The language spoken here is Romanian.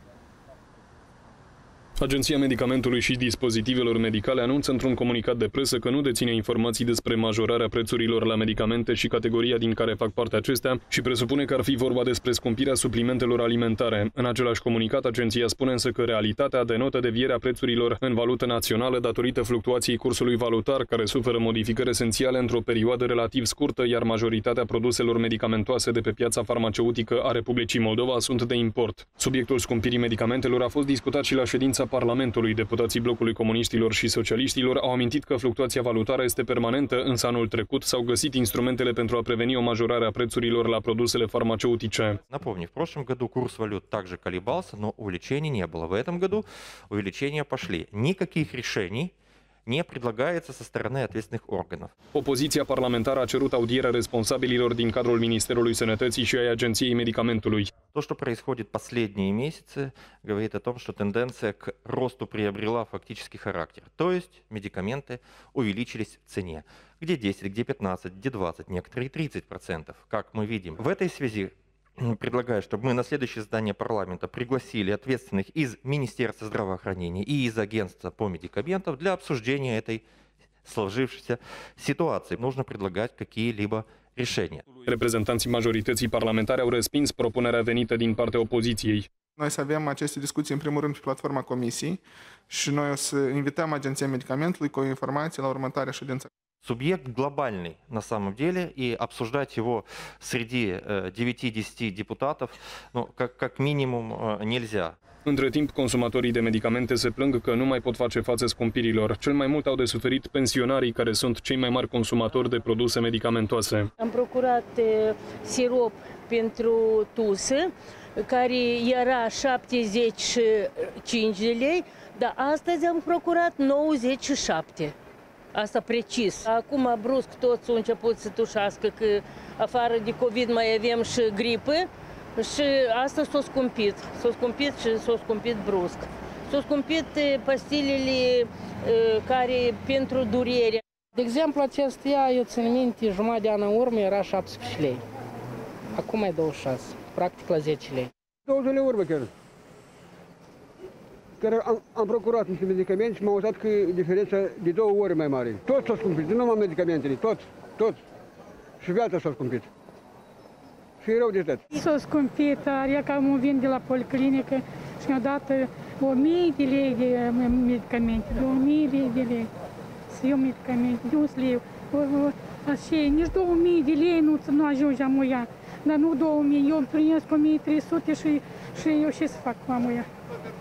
Agenția Medicamentului și Dispozitivelor Medicale anunță într-un comunicat de presă că nu deține informații despre majorarea prețurilor la medicamente și categoria din care fac parte acestea și presupune că ar fi vorba despre scumpirea suplimentelor alimentare. În același comunicat, agenția spune însă că realitatea denotă devierea prețurilor în valută națională datorită fluctuației cursului valutar, care suferă modificări esențiale într-o perioadă relativ scurtă, iar majoritatea produselor medicamentoase de pe piața farmaceutică a Republicii Moldova sunt de import. Subiectul scumpirii medicamentelor a fost discutat și la ședința Parlamentului, deputații blocului comuniștilor și socialiștilor au amintit că fluctuația valutară este permanentă, însă anul trecut s-au găsit instrumentele pentru a preveni o majorare a prețurilor la produsele farmaceutice. Напомню, в прошлом году курс валют также колебался, но увеличений не было. В этом году увеличения пошли. Никаких решений не предлагается со стороны ответственных органов. Opoziția parlamentară a cerut audierea responsabililor din cadrul Ministerului Sănătății și ai Agenției Medicamentului. То, что происходит последние месяцы, говорит о том, что тенденция к росту приобрела фактический характер. То есть медикаменты увеличились в цене. Где 10, где 15, где 20, некоторые 30%, как мы видим. В этой связи предлагаю, чтобы мы на следующее здание парламента пригласили ответственных из Министерства здравоохранения и из агентства по медикаментам для обсуждения этой сложившейся ситуации. Нужно предлагать какие-либо решения. Reprezentanții majorității parlamentare au respins propunerea venită din partea opoziției. Noi să avem aceste discuții în primul rând pe platforma comisiei și noi o să invităm Agenția Medicamentului cu o informație la următoarea ședință. Субъект глобальный на самом деле, и обсуждать его среди 9-10 депутатов, ну, как, как минимум, нельзя. Între timp, consumatorii de medicamente se plâng că nu mai pot face față scumpirilor. Cel mai mult au de suferit pensionarii, care sunt cei mai mari consumatori de produse medicamentoase. Am procurat eh, sirop pentru tusă, care era 75 de lei, dar astăzi am procurat 97. Asta precis. Acum brusc toți au început să tușească că afară de COVID mai avem și gripă și asta s-a scumpit. S-a scumpit și s-a scumpit brusc. S-au scumpit eh, pastilele eh, care pentru durere. De exemplu, acestea, eu țin minte, jumătate de an în urmă era 17 lei. Acum e 26, practic la 10 lei. 20 de urmă chiar. Chiar am, am procurat niște medicamente și m-am auzit că diferența de două ori mai mare. Tot s-a scumpit, nu numai medicamentele, tot, tot. Și viața s-a scumpit. Și e rău de tot. S-a scumpit, are că am vin de la policlinică și mi-au dat 1000 de lei de medicamente, 2000 de de lei. Să iau medicamente, de unde să le iau? Așa, nici 2000 de lei nu, nu ajunge amuia. Dar nu 2000, eu primesc 1300 și, și eu ce să fac cu amuia?